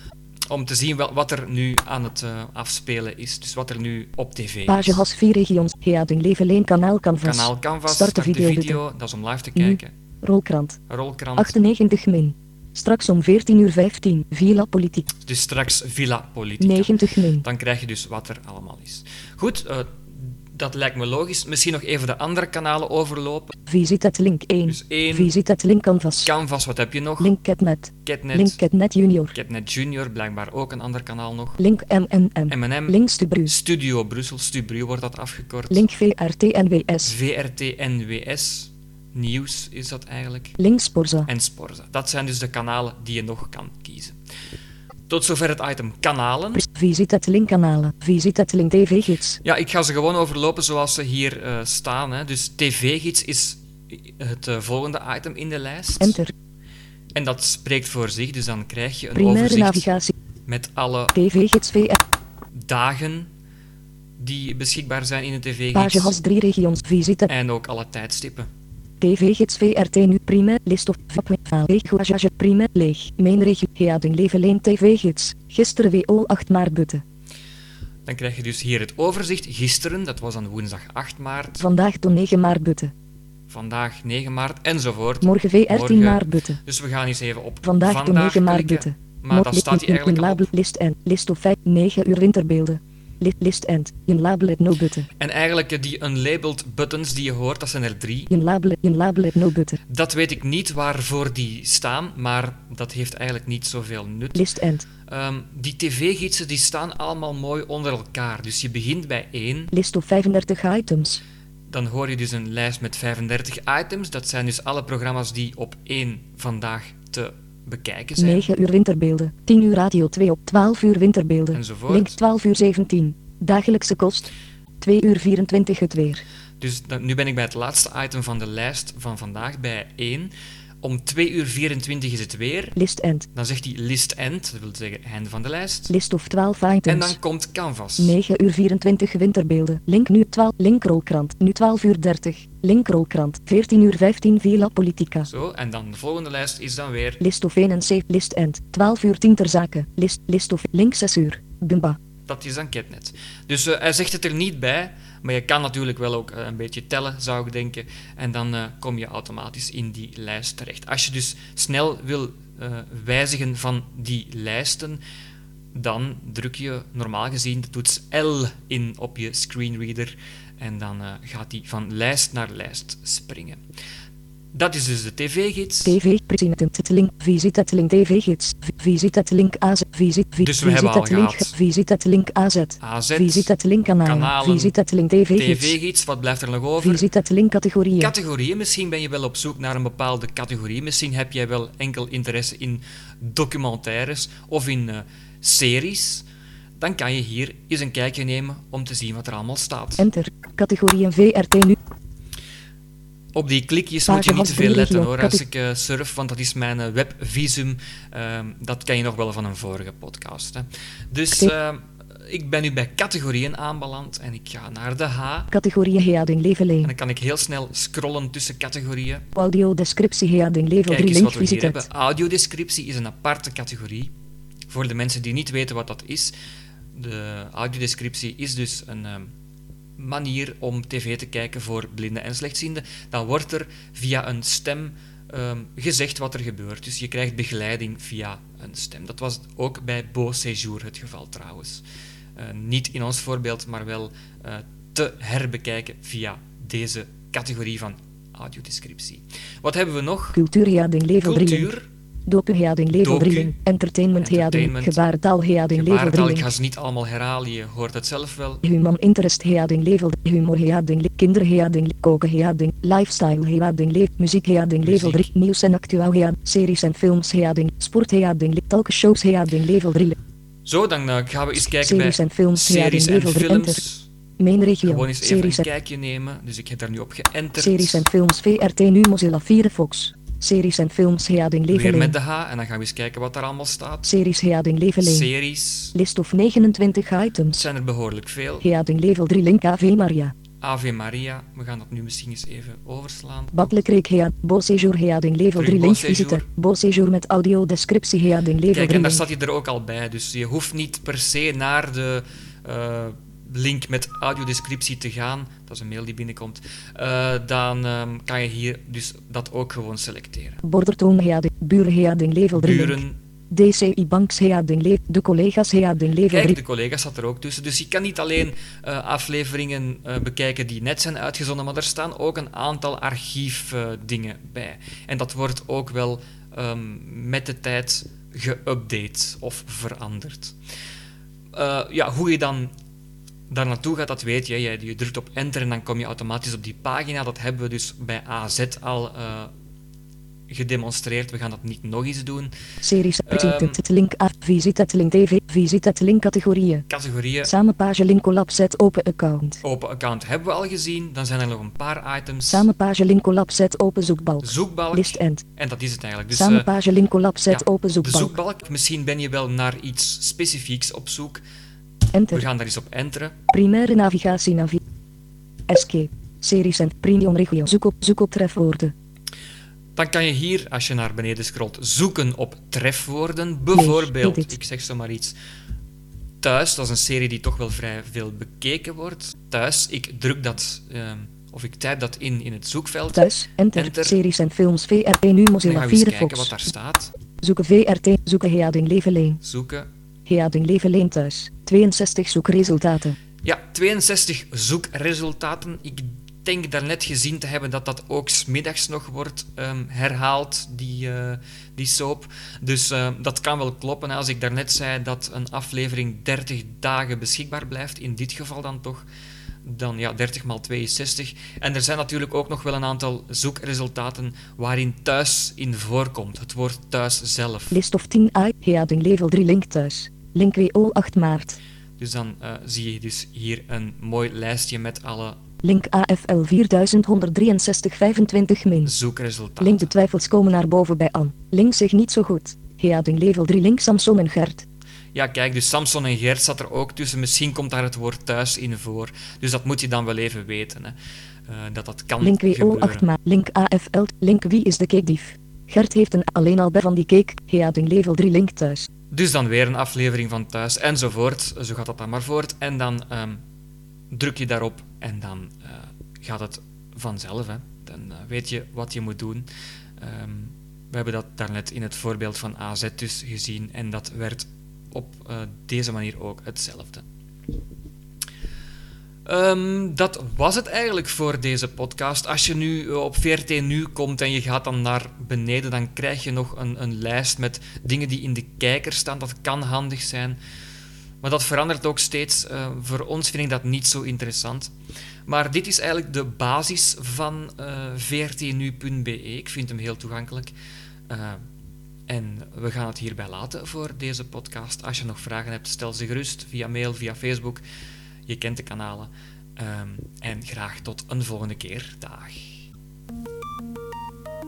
om te zien wel, wat er nu aan het eh, afspelen is. Dus wat er nu op tv is. Page has 4 regions. Heading Leveling kanaal canvas. Kanaal Canvas, Start de video. dat is om live te Nu. kijken. Rolkrant. Rolkrant, 98 min. Straks om 14 uur 15. Villa Politiek. dus straks Villa Politica. 90 min. Dan krijg je dus wat er allemaal is. Goed, eh, dat lijkt me logisch. Misschien nog even de andere kanalen overlopen. Visit het link 1. Dus één. Visit het link canvas. Canvas, wat heb je nog? Link Catnet. Catnet. Link Catnet Junior. Catnet Junior, blijkbaar ook een ander kanaal nog. Link MMM. M&M. Link Stubru. Studio Brussel, Stubru wordt dat afgekort. Link VRT NWS. VRT-NWS, nieuws is dat eigenlijk. Link Sporza. En Sporza. Dat zijn dus de kanalen die je nog kan kiezen. Tot zover het item kanalen. Visit het link kanalen. Visit het link TV gids. Ja, ik ga ze gewoon overlopen zoals ze hier eh, staan. Hè. Dus tv-gids is het eh, volgende item in de lijst. Enter. En dat spreekt voor zich, dus dan krijg je een Primaire overzicht navigatie. met alle TV gids VR. dagen die beschikbaar zijn in de Page has tv-gids. 3 regions. Visit het En ook alle tijdstippen. TV gids VRT nu primair list of vap Goajage primair leeg. Mijn regio Heading Leveleen TV gids. Gisteren WO 8 maart butte. Dan krijg je dus hier het overzicht. Gisteren, dat was dan woensdag 8 maart, Vandaag toen 9 maart butte. vandaag 9 maart enzovoort. Morgen Morgen. V13 maart butte. Dus we gaan eens even op Vandaag, de 9 maart klikken. butte. Maar dan Not staat hij in- in- in eigenlijk al label op. list en list of 5 9 uur winterbeelden. List, list end. In label het no butte. En eigenlijk eh, die unlabeled buttons die je hoort, dat zijn er drie. In label in label het no butte. Dat weet ik niet waarvoor die staan, maar dat heeft eigenlijk niet zoveel nut. List end. Ehm, die tv-gidsen die staan allemaal mooi onder elkaar. Dus je begint bij één, List of 35 items. dan hoor je dus een lijst met 35 items. Dat zijn dus alle programma's die op één vandaag te bekijken zijn. 9 uur winterbeelden. 10 uur radio 2 op 12 uur winterbeelden. Enzovoort. Link 12 uur 17. Dagelijkse kost. 2 uur 24 het weer. Dus dan- nu ben ik bij het laatste item van de lijst van vandaag, bij 1. Om 2 uur 24 is het weer. List end. Dan zegt hij list end, dat wil zeggen einde van de lijst. List of 12 items. En dan komt Canvas. 9 uur 24 winterbeelden. Link nu 12. Link rolkrant. Nu 12 uur 30. Link rolkrant. 14 uur 15 Villa Politica. Zo, en dan de volgende lijst is dan weer List of 1 en 7. List end. 12 uur 10 ter zake. List, list of link 6 uur. Bumba. Dat is dan Ketnet. Dus eh, hij zegt het er niet bij, maar je kan natuurlijk wel ook eh, een beetje tellen, zou ik denken. En dan eh, kom je automatisch in die lijst terecht. Als je dus snel wil eh, wijzigen van die lijsten, dan druk je normaal gezien de toets L in op je screenreader. En dan eh, gaat die van lijst naar lijst springen. Dat is dus de tv-gids. TV. President. Het link. Visit het link TV gids. Vi- Visit het link AZ. Visit, vi- Dus we visit hebben al het link. gehad. Visit het link AZ. AZ, Visit het link kanaal. kanalen, Visit het link TV gids. tv-gids, wat blijft er nog over? Visit het link categorieën. Categorieën, misschien ben je wel op zoek naar een bepaalde categorie. Misschien heb jij wel enkel interesse in documentaires of in eh, series. Dan kan je hier eens een kijkje nemen om te zien wat er allemaal staat. Enter. Categorieën VRT nu. Op die klikjes Page moet je niet te half veel drie letten regio, hoor, als kapi- ik eh, surf, want dat is mijn eh, webvisum. Ehm, dat ken je nog wel van een vorige podcast. Hè. Dus Oké. ehm, ik ben nu bij categorieën aanbeland en ik ga naar de H. Categorieën Heading level En 1. dan kan ik heel snel scrollen tussen categorieën. Audiodescriptie Heading level Kijk 3 eens link wat we hier visited. hebben. Audiodescriptie is een aparte categorie. Voor de mensen die niet weten wat dat is. De audiodescriptie is dus een ehm, manier om tv te kijken voor blinden en slechtzienden. Dan wordt er via een stem ehm, gezegd wat er gebeurt. Dus je krijgt begeleiding via een stem. Dat was ook bij Beau Séjour het geval trouwens. Eh, niet in ons voorbeeld, maar wel eh, te herbekijken via deze categorie van audiodescriptie. Wat hebben we nog? Cultuur Heading level 3 link. Cultuur, Docu Heading level Docu. 3 link. Entertainment Heading. Entertainment. Gebarentaal Heading level 3 gebarentaal, ik link. ga ze niet allemaal herhalen, je hoort het zelf wel. Human Interest Heading level Humor Heading Kinder Heading Koken Heading Lifestyle Heading Muziek Heading level 3 Nieuws en actueel Heading Series en films Heading Sport Heading Talkshows Heading level 3 Zo, dan eh, gaan we eens kijken bij Series en films series Heading en level 3 Enter films. Mijn regio Gewoon eens even Series een en kijkje nemen. Dus ik heb daar nu op geënterd. Series en films VRT nu Mozilla Firefox. Series en films Heading Weer met Leveling. de H. En dan gaan we eens kijken wat daar allemaal staat. Series Heading Leveling. Series. List of 29 Het items. zijn er behoorlijk veel. Heading Level 3 Link AV Maria. Ave Maria. We gaan dat nu misschien eens even overslaan. Badlekreek Head. Beau Séjour Heading Level Terug 3 Beau Link Séjour. Visite. Beau Séjour met audiodescriptie Heading Level Kijk, en 3 daar link. staat hij er ook al bij. Dus je hoeft niet per se naar de eh, link met audiodescriptie te gaan. Dat is een mail die binnenkomt. Eh, dan ehm, kan je hier dus dat ook gewoon selecteren. Bordertoon Heading. Buren Heading Level 3 link. Buren. DCI Banks Heading Level. De collega's Heading Level Kijk, 3. de collega staat er ook tussen. Dus je kan niet alleen eh, afleveringen eh, bekijken die net zijn uitgezonden, maar er staan ook een aantal archiefdingen bij. En dat wordt ook wel ehm, met de tijd geüpdate of veranderd. Eh, ja, hoe je dan daar naartoe gaat, dat weet je. Je, je drukt op enter en dan kom je automatisch op die pagina. Dat hebben we dus bij AZ al eh, gedemonstreerd. We gaan dat niet nog eens doen. Series. Ehm. Presented Link AV. Visite het Link TV. Visite het Link Categorieën. Categorieën. Samenpage Link Collab Set Open Account. Open account hebben we al gezien. Dan zijn er nog een paar items. Samenpage link collab set open zoekbalk. Zoekbalk. List end. En dat is het eigenlijk. Dus, eh, Samenpage link collab set ja, open de zoekbalk. zoekbalk. Misschien ben je wel naar iets specifieks op zoek. We Enter. gaan daar eens op enteren. Primaire navigatie navi. Escape. Series en premium regio. Zoek op zoek op trefwoorden. Dan kan je hier, als je naar beneden scrolt, zoeken op trefwoorden. Bijvoorbeeld, niet dit. ik zeg zomaar iets. Thuis, dat is een serie die toch wel vrij veel bekeken wordt. Thuis, ik druk dat, ehm, of ik typ dat in in het zoekveld. Thuis. Enter. Enter. Series en films VRT nu En dan Mozilla gaan we eens kijken wat Firefox. daar staat. Zoeken VRT. Zoeken Heading Leveleen. Zoeken. Heading Leveleen thuis. 62 zoekresultaten. Ja, 62 zoekresultaten. Ik denk daarnet gezien te hebben dat dat ook 's middags nog wordt ehm, herhaald, die, eh, die soap. Dus eh, dat kan wel kloppen. hè. Als ik daarnet zei dat een aflevering 30 dagen beschikbaar blijft, in dit geval dan toch, dan ja, 30 x 62. En er zijn natuurlijk ook nog wel een aantal zoekresultaten waarin thuis in voorkomt. Het woord thuis zelf. List of 10 i. Heading Level 3 link thuis. Link WO 8 maart. Dus dan eh, zie je dus hier een mooi lijstje met alle Link AFL 4163 25 min. zoekresultaten. Link de twijfels komen naar boven bij Anne. Link zich niet zo goed. Heading level 3 link Samson en Gert. Ja, kijk, dus Samson en Gert zat er ook tussen. Misschien komt daar het woord thuis in voor. Dus dat moet je dan wel even weten, hè. Eh, dat dat kan Link WO 8 gebeuren. ma. Link AFL. Link wie is de cakedief? Gert heeft een alleen al bij van die cake. Heading level 3 link thuis. Dus dan weer een aflevering van thuis, enzovoort. Zo gaat dat dan maar voort. En dan ehm, druk je daarop en dan eh, gaat het vanzelf, hè. Dan eh, weet je wat je moet doen. Ehm, we hebben dat daarnet in het voorbeeld van AZ dus gezien. En dat werd op eh, deze manier ook hetzelfde. Ehm, dat was het eigenlijk voor deze podcast. Als je nu eh, op VRT Nu komt en je gaat dan naar beneden, dan krijg je nog een, een lijst met dingen die in de kijker staan. Dat kan handig zijn. Maar dat verandert ook steeds. Eh, voor ons vind ik dat niet zo interessant. Maar dit is eigenlijk de basis van eh, vrtnu.be. E. Ik vind hem heel toegankelijk. Eh, en we gaan het hierbij laten voor deze podcast. Als je nog vragen hebt, stel ze gerust via mail, via Facebook. Je kent de kanalen. Ehm, en graag tot een volgende keer. Dag.